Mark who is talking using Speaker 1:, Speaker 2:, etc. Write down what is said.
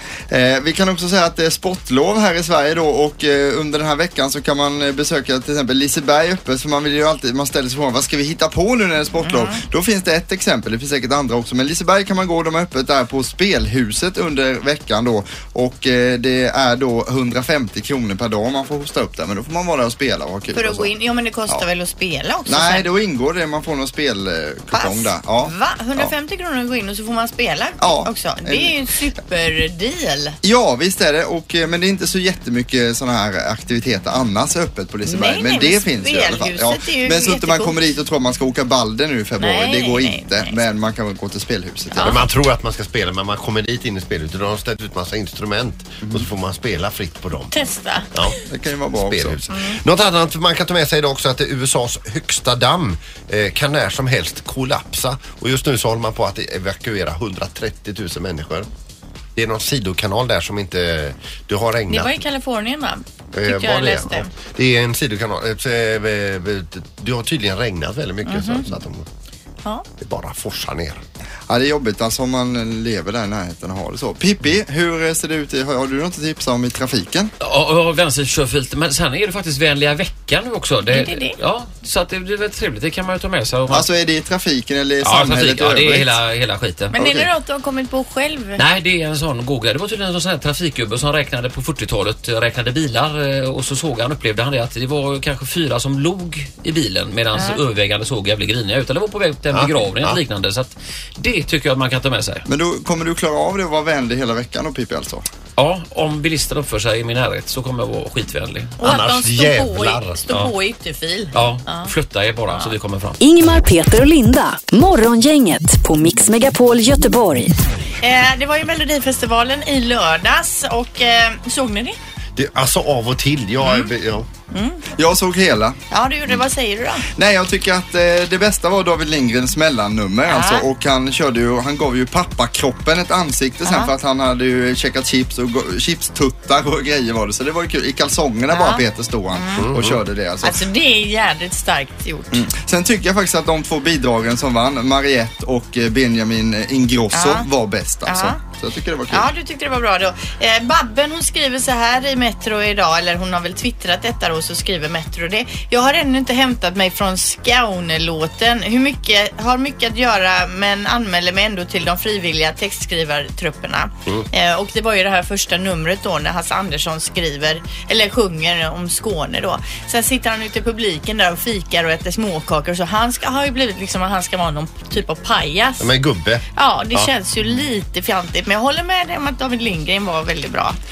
Speaker 1: Eh, vi kan också säga att det är sportlov här i Sverige då och eh, under den här veckan så kan man eh, besöka till exempel Liseberg öppet för man vill ju alltid, man ställer sig frågan vad ska vi hitta på nu när det är sportlov?
Speaker 2: Mm.
Speaker 1: Då finns det ett exempel, det finns säkert andra också men Liseberg kan man gå, de är öppet där på Spelhuset under veckan då och eh, det är då 150 kronor per dag om man får hosta upp där men då får man vara där och spela och ha kul
Speaker 2: För
Speaker 1: och
Speaker 2: att
Speaker 1: så.
Speaker 2: gå in, ja men det kostar
Speaker 1: Alltså. Ja.
Speaker 2: väl att spela också?
Speaker 1: Nej,
Speaker 2: sen?
Speaker 1: då ingår det, man får någon
Speaker 2: Pass.
Speaker 1: spelkupong där. Ja.
Speaker 2: Va? 150 kronor att gå in och så får man spela
Speaker 1: Ja.
Speaker 2: också. Det är ju en superdeal.
Speaker 1: Ja, visst är det. Och, eh, men det är inte så jättemycket sådana här aktiviteter annars öppet på Liseberg.
Speaker 2: Nej,
Speaker 1: men
Speaker 2: nej,
Speaker 1: det
Speaker 2: men
Speaker 1: finns ju i alla fall.
Speaker 2: spelhuset är ju
Speaker 1: men så inte man
Speaker 2: jättegott.
Speaker 1: kommer dit och tror att man ska åka Balder nu i februari.
Speaker 2: Nej,
Speaker 1: det går
Speaker 2: nej,
Speaker 1: inte.
Speaker 2: nej.
Speaker 1: Men man kan gå till spelhuset.
Speaker 3: Men man tror att man ska spela men man kommer dit in i spelet och då har de ställt ut massa instrument och så får man spela fritt på dem.
Speaker 2: Testa.
Speaker 3: Ja.
Speaker 1: Det kan ju vara bra också.
Speaker 3: Spelhus. Mm. Något annat man kan ta med sig idag också är att det är USAs högsta damm eh, kan när som helst kollapsa och just nu så håller man på att evakuera 130 000 människor. Det är någon sidokanal där som inte... Du har
Speaker 2: Det
Speaker 3: regnat.
Speaker 2: var i Kalifornien va?
Speaker 3: Eh,
Speaker 2: Tyckte
Speaker 3: var
Speaker 2: jag
Speaker 3: det?
Speaker 2: läste.
Speaker 3: Ja. Det är en sidokanal. Eh, eh, eh, Det har tydligen regnat väldigt mycket
Speaker 2: Mhm.
Speaker 3: så, så att de
Speaker 2: Ja.
Speaker 3: det bara forsar ner.
Speaker 1: Ja, det är jobbigt alltså om man lever där i närheten och har det så. Pippi, hur ser det ut? i- Har, har du något att tipsa om i trafiken?
Speaker 4: Ja, ja, vänsterkörfilt. Men sen är det faktiskt vänliga veckan nu också.
Speaker 2: Är det det?
Speaker 4: Ja, så att det blir väldigt trevligt. Det kan man ju ta med sig. Om man...
Speaker 1: Alltså är det i trafiken eller i
Speaker 4: ja,
Speaker 1: samhället
Speaker 4: ja, det
Speaker 1: i
Speaker 4: är
Speaker 1: övrigt?
Speaker 4: hela, hela skiten.
Speaker 2: Men är
Speaker 1: Okej.
Speaker 2: det något du har kommit på själv?
Speaker 4: Nej, det är en sån googlare. Det var tydligen en sån här trafikgubbe som räknade på 40-talet, eh, räknade bilar eh, och så såg han, upplevde han det att det var kanske fyra som log i bilen medan övervägande såg jävligt griniga ut. Eller var på väg till en
Speaker 3: Ja,
Speaker 4: begravning eller
Speaker 3: ja.
Speaker 4: liknande. Så att det tycker jag att man kan ta med sig.
Speaker 1: Men då kommer du klara av det och vara vänlig hela veckan då Pippi alltså?
Speaker 4: Ja, om bilister uppför sig i min närhet så kommer jag vara skitvänlig.
Speaker 2: Och
Speaker 3: Annars
Speaker 2: att de står på,
Speaker 3: jävlar.
Speaker 2: i, står på i ytterfil.
Speaker 4: Ja, flytta er bara så vi kommer fram.
Speaker 5: Ingmar, Peter och Linda. Morgongänget på Mix Megapol Göteborg.
Speaker 2: Eh, det var ju Melodifestivalen i lördags och eh, såg ni det?
Speaker 3: Det, alltså av och till. Jag,
Speaker 2: Mm.
Speaker 3: ja.
Speaker 1: Jag såg hela.
Speaker 2: Ja, du gjorde det. Vad säger du då?
Speaker 1: Nej, jag tycker att eh, det bästa var David Lindgrens mellannummer alltså. Och han körde ju, han gav ju pappakroppen ett ansikte sen för att han hade ju checkat chips och go- chipstuttar och grejer var det. Så det var ju kul. I kalsongerna bara Peter stod han
Speaker 2: Mm.
Speaker 1: och körde det alltså. Mm.
Speaker 2: Alltså det är jädrigt starkt gjort.
Speaker 1: Sen tycker jag faktiskt att de två bidragen som vann, Mariette och eh, Benjamin Ingrosso,
Speaker 2: Ja.
Speaker 1: var bäst alltså.
Speaker 2: Ja.
Speaker 1: Så jag tycker det var kul.
Speaker 2: Ja, du tyckte det var bra då. Eh, Babben hon skriver så här i Metro idag, eller hon har väl twittrat detta då, så skriver Metro det. Jag har ännu inte hämtat mig från Skånelåten. Hur mycket, har mycket att göra men anmäler mig ändå till de frivilliga textskrivartrupperna.
Speaker 1: Mm.
Speaker 2: Eh, och det var ju det här första numret då när Hasse Andersson skriver, eller sjunger om Skåne då. Sen sitter han ute i publiken där och fikar och äter småkakor och så. Han ska, har ju blivit liksom, han ska vara någon typ av pajas.
Speaker 3: De är gubbe.
Speaker 2: Ja, det känns ju lite fjantigt men jag håller med dig om att David Lindgren var väldigt bra.